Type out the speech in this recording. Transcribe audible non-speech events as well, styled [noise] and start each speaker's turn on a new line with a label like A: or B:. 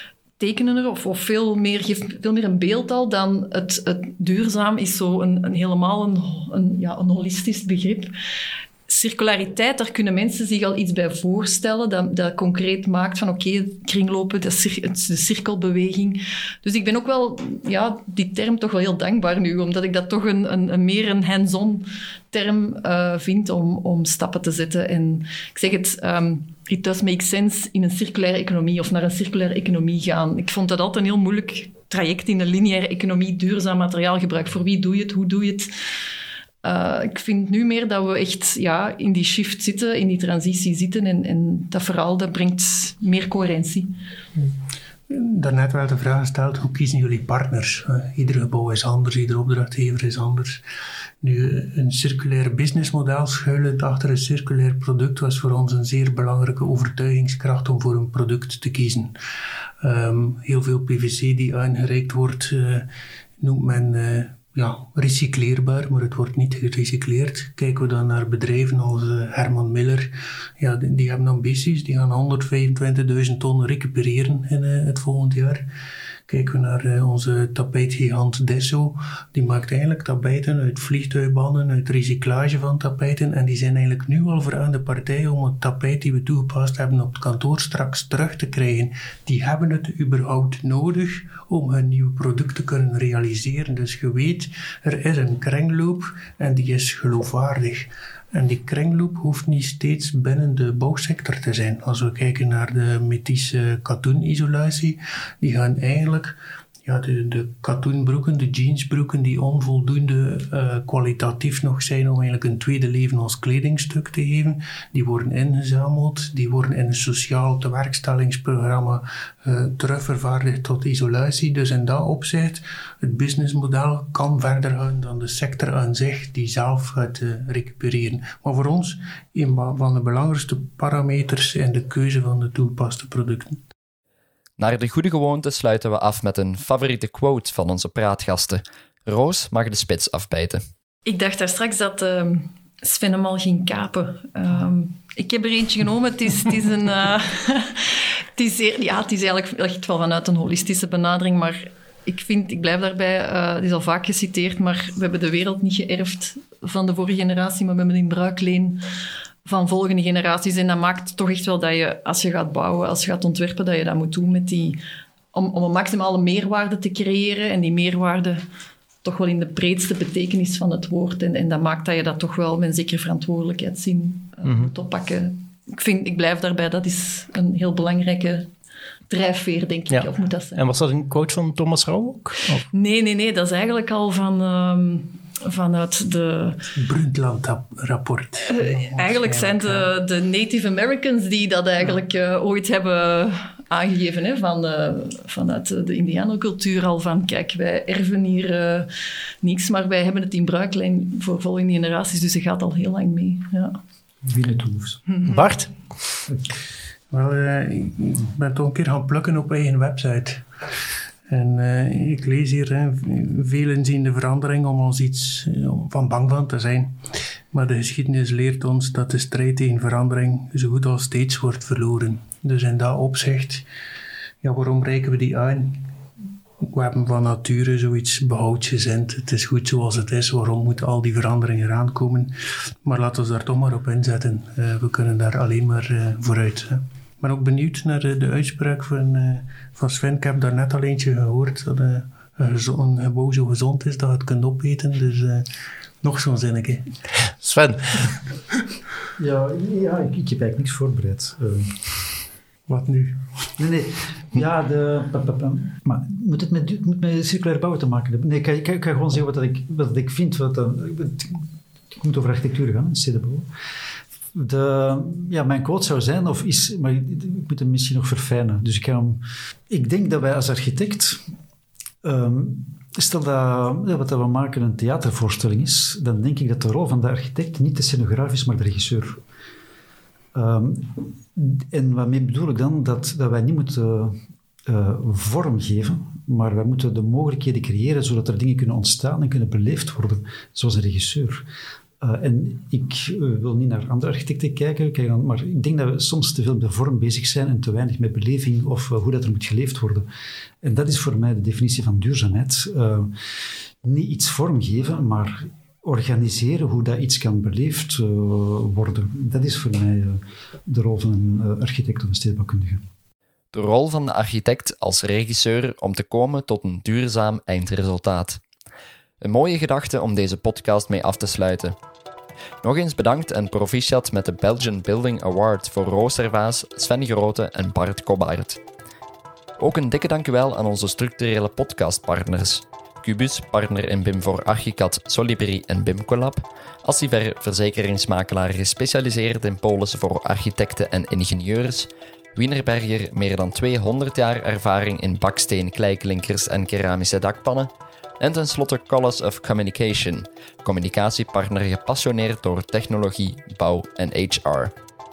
A: tekenender of, of veel meer, geeft veel meer een beeld al dan het, het duurzaam is zo een, een helemaal een, een, ja, een holistisch begrip circulariteit, daar kunnen mensen zich al iets bij voorstellen, dat, dat concreet maakt van oké, kringlopen, de, cir de cirkelbeweging. Dus ik ben ook wel, ja, die term toch wel heel dankbaar nu, omdat ik dat toch een, een, een meer een hands-on term uh, vind om, om stappen te zetten. En ik zeg het, um, it does make sense in een circulaire economie of naar een circulaire economie gaan. Ik vond dat altijd een heel moeilijk traject in de lineaire economie, duurzaam materiaalgebruik. Voor wie doe je het? Hoe doe je het? Uh, ik vind nu meer dat we echt ja, in die shift zitten, in die transitie zitten. En, en dat verhaal dat brengt meer coherentie.
B: Daarnet werd de vraag gesteld, hoe kiezen jullie partners? Uh, ieder gebouw is anders, ieder opdrachtgever is anders. Nu, een circulair businessmodel schuilend achter een circulair product was voor ons een zeer belangrijke overtuigingskracht om voor een product te kiezen. Um, heel veel PVC die aangereikt wordt, noemt men ja, recycleerbaar, maar het wordt niet gerecycleerd. Kijken we dan naar bedrijven als uh, Herman Miller, ja, die, die, hebben ambities, die gaan 125.000 ton recupereren in uh, het volgend jaar. Kijken we naar uh, onze tapijtgigant Desso, die maakt eigenlijk tapijten uit vliegtuigbannen, uit recyclage van tapijten. En die zijn eigenlijk nu al voor aan de partij om het tapijt die we toegepast hebben op het kantoor straks terug te krijgen. Die hebben het überhaupt nodig om hun nieuwe product te kunnen realiseren. Dus je weet, er is een kringloop en die is geloofwaardig. En die kringloop hoeft niet steeds binnen de bouwsector te zijn. Als we kijken naar de methische katoenisolatie, die gaan eigenlijk ja, de, katoenbroeken, de jeansbroeken die onvoldoende uh, kwalitatief nog zijn om eigenlijk een tweede leven als kledingstuk te geven, die worden ingezameld, die worden in een sociaal tewerkstellingsprogramma uh, terugvervaardigd tot isolatie. Dus in dat opzicht, het businessmodel kan verder gaan dan de sector aan zich die zelf gaat uh, recupereren. Maar voor ons, een van de belangrijkste parameters in de keuze van de toegepaste producten.
C: Naar de goede gewoonte sluiten we af met een favoriete quote van onze praatgasten. Roos mag de spits afbijten.
A: Ik dacht daar straks dat uh, Sven hem al ging kapen. Uh, ik heb er eentje genomen. Het is, het is een... Uh, [laughs] het, is ja, het is eigenlijk echt wel vanuit een holistische benadering, maar ik, vind, ik blijf daarbij, uh, het is al vaak geciteerd, maar we hebben de wereld niet geërfd van de vorige generatie, maar we hebben in bruikleen van volgende generaties. En dat maakt toch echt wel dat je, als je gaat bouwen, als je gaat ontwerpen, dat je dat moet doen met die, om, om een maximale meerwaarde te creëren. En die meerwaarde toch wel in de breedste betekenis van het woord. En, en dat maakt dat je dat toch wel met een zekere verantwoordelijkheidszin uh, moet oppakken. Ik, vind, ik blijf daarbij, dat is een heel belangrijke drijfveer, denk ik. Of moet dat zijn?
D: En was dat een quote van Thomas Rauw ook?
A: Nee, nee, nee. Dat is eigenlijk al van... Um, vanuit de...
B: Brundtland-rapport.
A: Uh, eigenlijk zijn de, de Native Americans die dat eigenlijk uh, ooit hebben aangegeven. Hè, van, uh, vanuit de Indianencultuur al van, kijk, wij erven hier uh, niks, maar wij hebben het in bruiklijn voor volgende generaties, dus het gaat al heel lang mee. Ja.
E: Wie het hoeft.
D: Bart?
B: Wel, uh, ik ben toch een keer gaan plukken op eigen website. En uh, ik lees hier, hè, velen zien de verandering om ons iets uh, van bang van te zijn. Maar de geschiedenis leert ons dat de strijd tegen verandering zo goed als steeds wordt verloren. Dus in dat opzicht, ja, waarom reiken we die aan? We hebben van nature zoiets behoudgezind. Het is goed zoals het is. Waarom moeten al die veranderingen eraan komen? Maar laten we daar toch maar op inzetten. Uh, we kunnen daar alleen maar vooruit. Ik ben ook benieuwd naar de, de uitspraak van, uh, van Sven. Ik heb daar net al eentje gehoord dat uh, een gebouw zo gezond is dat je het kunt opeten. Dus uh, nog zo'n zinnetje.
D: Sven. [laughs]
E: ja, ja ik, ik heb eigenlijk niks voorbereid.
B: Wat nu?
E: Nee, nee. Ja, de... Maar moet het met, moet met circulair bouwen te maken hebben? Nee, ik kan, ik kan gewoon zeggen wat, ik, wat ik vind. Wat dan, het, moet over architectuur gaan, stedenbouw. De, ja, mijn quote zou zijn, of is, maar ik moet hem misschien nog verfijnen. Dus ik, hem, ik denk dat wij als architect, um, stel dat wat we maken een theatervoorstelling is, dan denk ik dat de rol van de architect niet de scenograaf is, maar de regisseur. Um, en waarmee bedoel ik dan? Dat, dat wij niet moeten uh, vorm geven, maar wij moeten de mogelijkheden creëren zodat er dingen kunnen ontstaan en kunnen beleefd worden, zoals een regisseur. Uh, en ik uh, wil niet naar andere architecten kijken, maar ik denk dat we soms te veel met vorm bezig zijn en te weinig met beleving of uh, hoe dat er moet geleefd worden. En dat is voor mij de definitie van duurzaamheid. niet iets vormgeven, maar organiseren hoe dat iets kan beleefd worden. Dat is voor mij de rol van een architect of een stedenbouwkundige.
C: De rol van de architect als regisseur om te komen tot een duurzaam eindresultaat. Een mooie gedachte om deze podcast mee af te sluiten. Nog eens bedankt en proficiat met de Belgian Building Award voor Roos Servaas, Sven Grote en Bart Kobaert. Ook een dikke dankjewel aan onze structurele podcastpartners. Cubus, partner in BIM voor Archicad, Solibri en BIMCollab. Assiver, verzekeringsmakelaar gespecialiseerd in polissen voor architecten en ingenieurs. Wienerberger, meer dan 200 jaar ervaring in baksteen, kleiklinkers en keramische dakpannen. En tenslotte Colors of Communication, communicatiepartner gepassioneerd door technologie, bouw en HR.